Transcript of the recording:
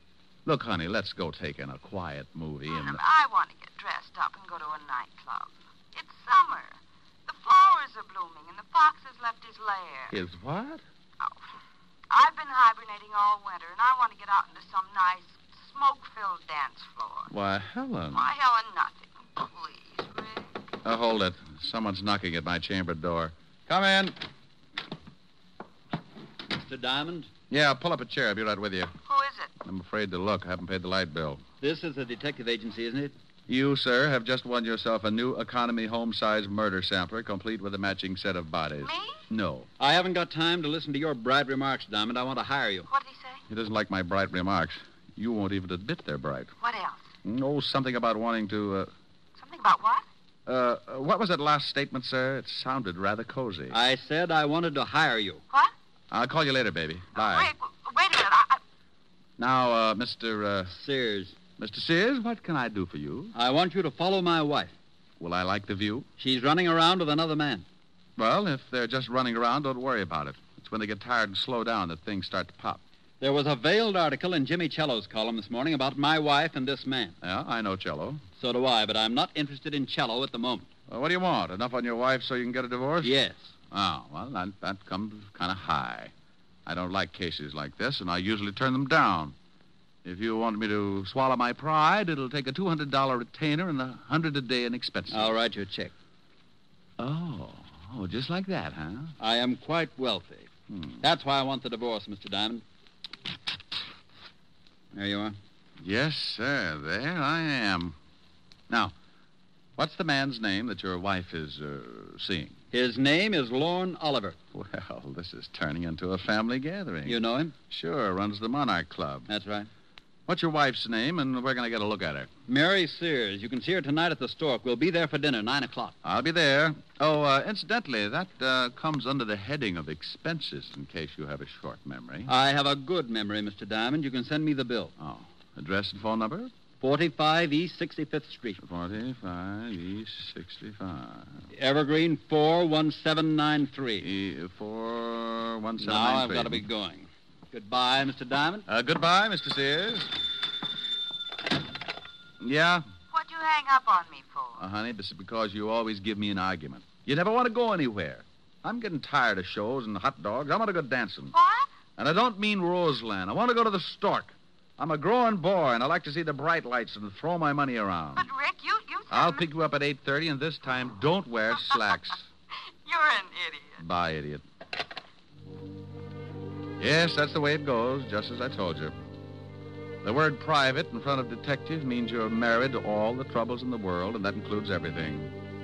Look, honey, let's go take in a quiet movie and. I want to get dressed up and go to a nightclub. It's summer. The flowers are blooming and the fox has left his lair. Is what? I've been hibernating all winter and I want to get out into some nice smoke filled dance floor. Why, Helen. Why, Helen, nothing. Uh, hold it. Someone's knocking at my chamber door. Come in. Mr. Diamond, Yeah, pull up a chair. I'll be right with you. Who is it? I'm afraid to look. I haven't paid the light bill. this is a detective agency, isn't it? You, sir, have just won yourself a new economy home size murder sampler, complete with a matching set of bodies. Me? No. I haven't got time to listen to your bright remarks, Diamond. I want to hire you. What did he say? He doesn't like my bright remarks. You won't even admit they're bright. What else? Oh, something about wanting to. Something about what? Uh, uh, what was that last statement, sir? It sounded rather cozy. I said I wanted to hire you. What? I'll call you later, baby. Bye. Wait, wait a minute. I, I... Now, uh, Mr. Uh, Sears. Mr. Sears, what can I do for you? I want you to follow my wife. Will I like the view? She's running around with another man. Well, if they're just running around, don't worry about it. It's when they get tired and slow down that things start to pop. There was a veiled article in Jimmy Cello's column this morning about my wife and this man. Yeah, I know Cello. So do I, but I'm not interested in Cello at the moment. Well, what do you want? Enough on your wife so you can get a divorce? Yes. Oh, well, that, that comes kind of high. I don't like cases like this, and I usually turn them down. If you want me to swallow my pride, it'll take a $200 retainer and a 100 a day in expenses. I'll write you a check. Oh, oh, just like that, huh? I am quite wealthy. Hmm. That's why I want the divorce, Mr. Diamond. There you are. Yes, sir. There I am. Now, what's the man's name that your wife is uh, seeing? His name is Lorne Oliver. Well, this is turning into a family gathering. You know him? Sure, runs the Monarch Club. That's right. What's your wife's name, and we're going to get a look at her. Mary Sears. You can see her tonight at the Stork. We'll be there for dinner, 9 o'clock. I'll be there. Oh, uh, incidentally, that uh, comes under the heading of expenses, in case you have a short memory. I have a good memory, Mr. Diamond. You can send me the bill. Oh. Address and phone number? 45 East 65th Street. 45 East 65. Evergreen 41793. E- 41793. Now I've got to be going. Goodbye, Mr. Diamond. Uh, goodbye, Mr. Sears. Yeah, What'd you hang up on me for? uh, honey, this is because you always give me an argument. You never want to go anywhere. I'm getting tired of shows and hot dogs. I want to go dancing. What? And I don't mean Roseland. I want to go to the Stork. I'm a growing boy, and I like to see the bright lights and throw my money around. But Rick, you you I'll pick you up at 8.30, and this time, don't wear slacks. you're an idiot. Bye, idiot. Yes, that's the way it goes, just as I told you. The word private in front of detective means you're married to all the troubles in the world, and that includes everything.